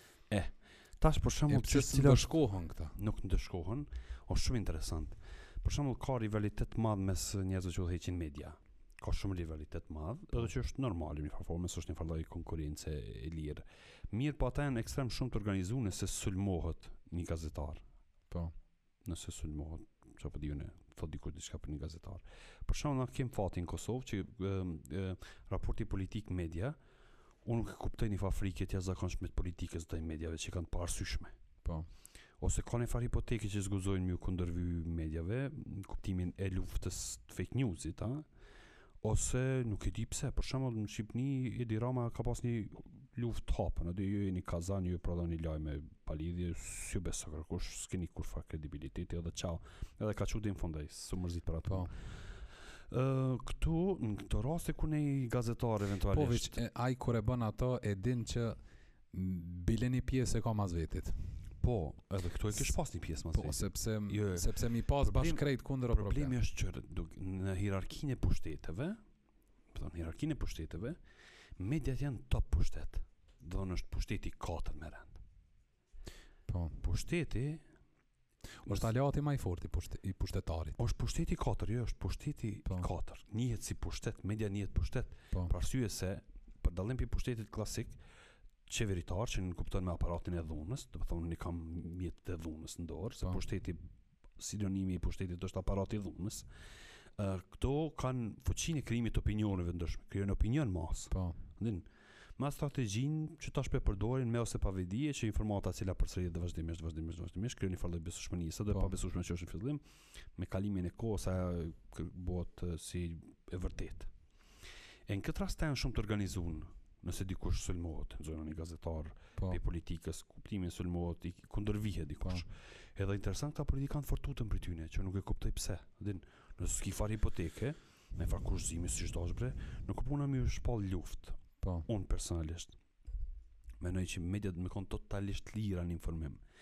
Tash për shembull e çështë pse cila s'do shkohen këta. nuk ndëshkohen, është shumë interesant. Për shembull ka rivalitet të madh mes njerëzve që udhëheqin media. Ka shumë rivalitet të madh, edhe që është normale në një performance, është një farë lloj konkurrence e lirë. Mirë, po ata janë ekstrem shumë të organizuar nëse sulmohet një gazetar. Po. Nëse sulmohet, çfarë po diunë, thot dikur diçka për një gazetar. Për shembull, na kem fatin në Kosovë që ëm, ë, raporti politik media unë nuk e kuptoj një fafrikje të jashtëzakonshme të politikës ndaj mediave që kanë të parasyshme Po. ose ka një farë hipoteke që zguzojnë mjë kundërvy medjave në kuptimin e luftës të fake newsit, a? Ose nuk e di pse, për shembull në Shqipëni Edi Rama ka pas një luftë të hapën, aty ju jeni jo, kazan, ju prodhoni lajme pa lidhje, s'ju beso kërkush, s'keni kur fa kredibiliteti edhe çao. Edhe ka çudin fundaj, s'u mërzit për ato. Po. Ë, këtu në këto raste ku ne i gazetar Po veç eventualisht. e- ai kur e bën ato e din që m, bile një pjesë e ka mas vetit. po, edhe këtu e kish pas një pjesë më Po, sepse m- Jo, jo. sepse mi pas bash Problem- krejt kundër o problemi problem. është që duk, në hierarkinë e pushteteve, do në hierarkinë e pushteteve, mediat janë top pushtet. Do në është pushteti katërt me rend. Po, Pushteti Është aleati më i fortë i, pushte, i pushtetarit. është pushteti i katër, jo, është pushteti i Po. katër. Njihet si pushtet, media njihet pushtet, Po. për arsye se për dallim për pushtetit klasik qeveritar që nuk kupton me aparatin e dhunës, do të thonë ne kam mjetet e dhunës në dorë, se Po. pushteti sinonimi i pushtetit është aparati i dhunës. Ë këto kanë fuqinë e krijimit të opinioneve ndryshme, krijojnë opinion mas. Po. Ndin, ma strategjin që tash pe përdorin me ose pa vedije që informata e cila përsëritet dhe vazhdimisht, vazhdimisht, vazhdimisht krijon një farë lloj besueshmënisë dhe Po. pa besueshmëri që është në fillim, me kalimin e kohës ajo kë- bëhet eh, si e vërtetë. E në këtë rast janë shumë të organizuar. Nëse dikush sulmohet, zonë një gazetar, Po. pe politikës, kuptimin sulmohet, i kundërvihet dikush. Po. Edhe interesant ka politikan fortutën për tyne, që nuk e kuptoj pse. Din, nëse s'ki farë hipoteke, me farë kushëzimi si qdo bre, nuk puna mi është shpall luftë, Po. unë personalisht menoj që mediat me konë totalisht lira në informim